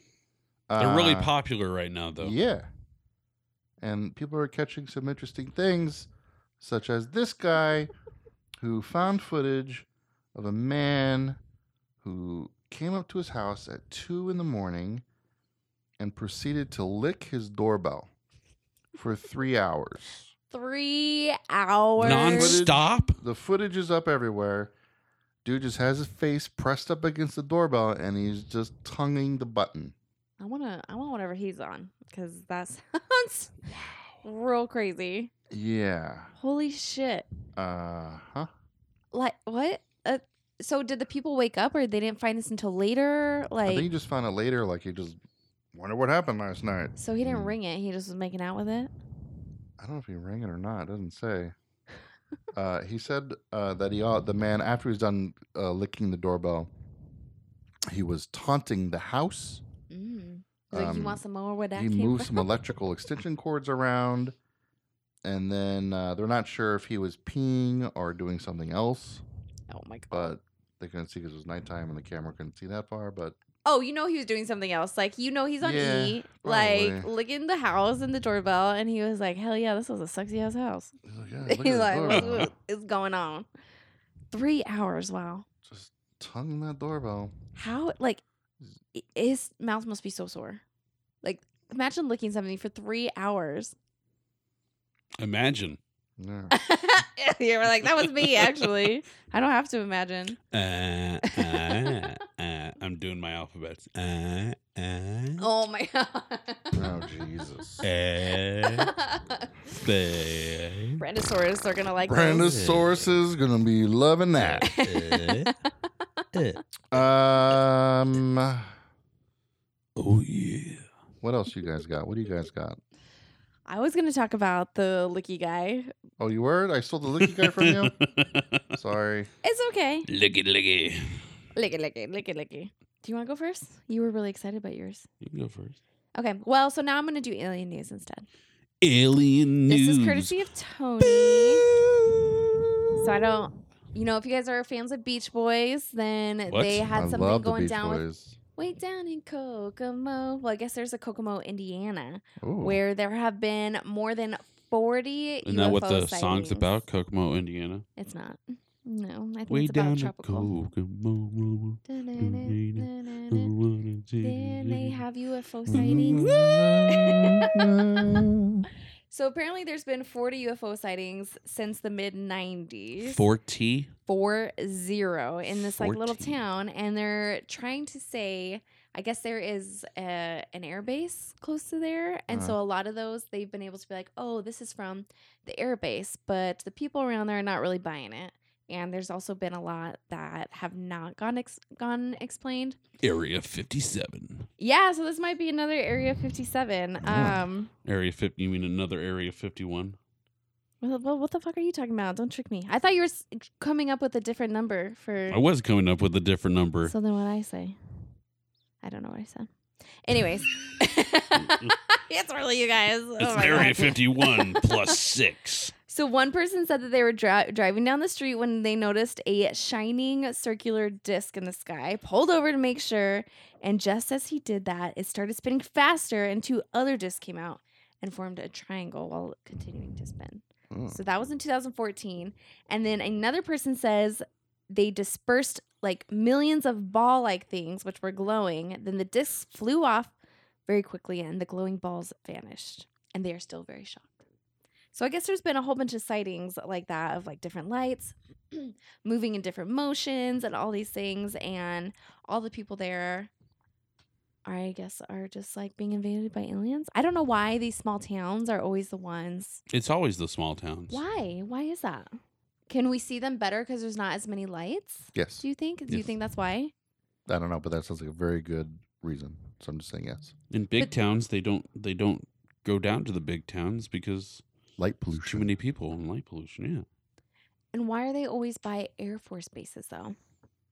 They're really uh, popular right now, though. Yeah. And people are catching some interesting things, such as this guy who found footage of a man who came up to his house at two in the morning and proceeded to lick his doorbell for three hours. Three hours. Non-stop. The footage is up everywhere. Dude just has his face pressed up against the doorbell and he's just tonguing the button. I wanna. I want whatever he's on because that sounds real crazy. Yeah. Holy shit! Uh huh. Like what? Uh, so did the people wake up or they didn't find this until later? I think he Like, just found out later. Like he just wonder what happened last night. so he didn't Hmm. ring it. He just was making out with it. I don't know if he rang it or not. It doesn't say. uh, he said uh, that he uh, the man after he was done uh, licking the doorbell, he was taunting the house. Mm. He's like, you Um, want some more where that he came moved from? some electrical extension cords around, and then uh, they're not sure if he was peeing or doing something else, Oh my god. but they couldn't see because it was nighttime and the camera couldn't see that far. But oh, you know he was doing something else. Like you know he's on Yeah, E, like probably. licking the house and the doorbell, and he was like, "Hell yeah, this was a sexy ass house." he's like, yeah, look he's at like, the "What- doorbell. what is going on?" Three hours. Wow. just tonguing that doorbell. How like i- his mouth must be so sore. Like imagine licking something for three hours. Imagine. Yeah. you were like, "That was me, actually." I don't have to imagine. Uh, uh, uh, I'm doing my alphabets. Uh, uh, Oh my god. Oh Jesus. uh, ba- Brandosaurus are gonna like this. Brandosaurus is gonna be loving that. eh, Um, oh yeah. what else you guys got? What do you guys got? I was gonna talk about the licky guy. Oh, you were? I stole the licky guy from you. Sorry. It's okay. Licky licky. Licky licky licky licky. Do you want to go first? You were really excited about yours. You can go first. Okay. Well, so now I'm gonna do alien news instead. Alien news. This is courtesy of Tony. So I don't. You know, if you guys are fans of Beach Boys, then What? they had I something love the going Beach down with Boys. way down in Kokomo. Well, I guess there's a Kokomo, Indiana, Ooh. where there have been more than 40 Hmm. Isn't UFO that what the sightings. song's about? Kokomo, Indiana. It's not. No, I think Way it's down about to tropical. Kokomo. Then they have UFO sightings. sightings. So apparently, there's been 40 UFO sightings since the mid 90s. forty. Four zero in this like little 14. town, and they're trying to say. I guess there is a, an air base close to there, and so a lot of those they've been able to be like, "Oh, this is from the air base," but the people around there are not really buying it. And there's also been a lot that have not gone ex- gone explained. Area 57. Yeah, so this might be another Area 57. Yeah. Um, Area 50, you mean another Area 51? well, well, what the fuck are you talking about? Don't trick me. I thought you were s- coming up with a different number for. I was coming up with a different number. So then what I say? I don't know what I said. Anyways, it's early, you guys. Oh It's my Area God. 51 plus six. So one person said that they were dri- driving down the street when they noticed a shining circular disc in the sky. Pulled over to make sure, and just as he did that, it started spinning faster, and two other discs came out and formed a triangle while continuing to spin. Mm. So that was in 2014, and then another person says they dispersed like millions of ball-like things which were glowing. Then the discs flew off very quickly, and the glowing balls vanished, and they are still very shocked. So I guess there's been a whole bunch of sightings like that of like different lights moving in different motions and all these things and all the people there I guess are just like being invaded by aliens. I don't know why these small towns are always the ones. It's always the small towns. Why? Why is that? Can we see them better cuz there's not as many lights? Yes. Do you think? Do you Yes. think that's why? I don't know, but that sounds like a very good reason. So I'm just saying yes. In big But- towns, they don't they don't go down to the big towns because Light there's too pollution. many people and light pollution. Yeah, And why are they always by Air Force bases though?